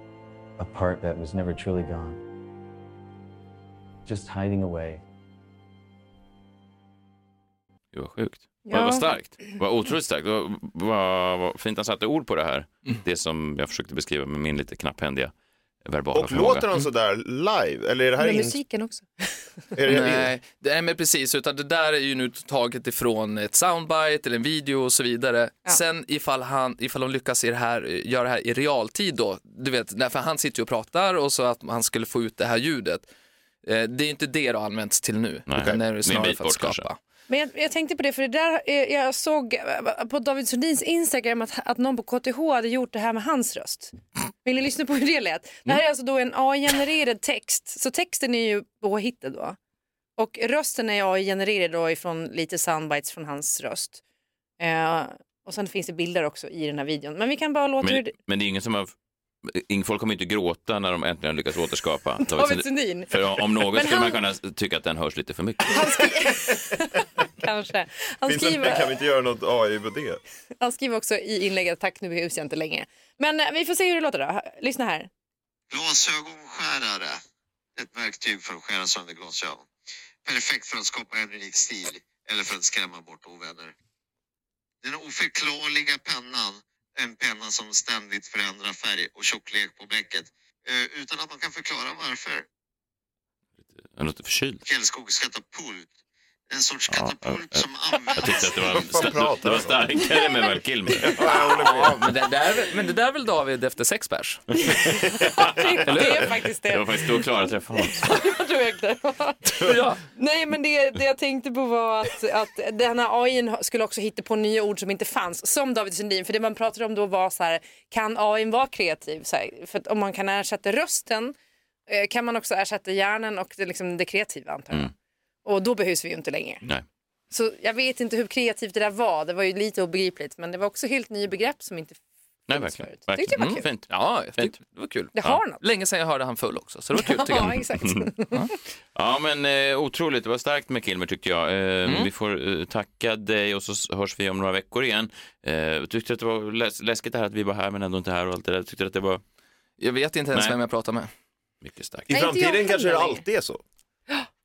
A part that was never truly gone. just hiding away. Det var sjukt. Ja. Vad, vad starkt. Vad otroligt starkt. Vad, vad, vad fint han satte ord på det här. Mm. Det som jag försökte beskriva med min lite knapphändiga verbala Och förmåga. låter de sådär live? Eller är det här Med in... musiken också. Är det... Nej, det är men precis, utan det där är ju nu taget ifrån ett soundbite eller en video och så vidare. Ja. Sen ifall, han, ifall de lyckas i det här, göra det här i realtid då, du vet, nej, för han sitter ju och pratar och så att han skulle få ut det här ljudet. Eh, Det är ju inte det det har använts till nu, Nej. utan det är Med en ju snarare bit för att bort kanske. skapa. Men jag, jag tänkte på det, för det där, eh, jag såg eh, på David Sundins Instagram att, att någon på KTH hade gjort det här med hans röst. Vill ni lyssna på hur det lät? Det Mm. här är alltså då en AI-genererad text, så texten är ju påhittad då. Och rösten är AI-genererad då ifrån lite soundbites från hans röst. Eh, och sen finns det bilder också i den här videon. Men vi kan bara låta hur Men, det- men det är ingen som har... ing- Folk kommer inte gråta när de äntligen lyckas återskapa David Sundin. För om- om något skulle han- man kunna tycka att den hörs lite för mycket. Han skri- Kanske. Han Finns det- skriver... Kan vi inte göra något AI på det? Han skriver också i inlägget tack nu behövs jag inte längre. Men eh, vi får se hur det låter då. Lyssna här. Glasögonskärare. Ett verktyg för att skära sönder glasögon. Perfekt för att skapa en unik stil eller för att skrämma bort ovänner. Den oförklarliga pennan, en penna som ständigt förändrar färg och tjocklek på bläcket eh, utan att man kan förklara varför. Den låter förkyld. Fjällskogs katapult. En sorts Ja, katapult eh, eh, som används... Jag tyckte att det var, Vad fan pratar det var de om? starkare med Val Kilmer. Ja, men, det där, är väl- men det där är väl David efter sex pers? det är faktiskt Det var det. faktiskt då Klara träffade honom. Jag tror jag inte. Ja. Nej men det, det jag tänkte på var att, att den här AI skulle också hitta på nya ord som inte fanns. Som David Sundin. För det man pratade om då var så här. Kan AI vara kreativ? Så här, för att om man kan ersätta rösten eh, kan man också ersätta hjärnan och det, liksom, det kreativa antar jag. Och då behövs vi ju inte längre. Mm. Nej. Så jag vet inte hur kreativt det där var. Det var ju lite obegripligt. Men det var också helt nya begrepp som inte Nej, Finns verkligen. Mm, förut. Tyckte jag var kul. Fint. Ja, jag tyckte, det var kul. Det har något. Länge sedan jag hörde han full också, så det var kul tycker Ja, jag. Mm. exakt. Ja, men eh, otroligt. Det var starkt med Kilmer tyckte jag. Eh, Mm. Vi får eh, tacka dig och så s- hörs vi om några veckor igen. Eh, tyckte att det var läs läskigt det här att vi var här men ändå inte här och allt det där. Tyckte att det var Jag vet inte ens Nej. vem jag pratar med. mycket starkt. I Nej, inte jag framtiden kanske det heller. alltid är så.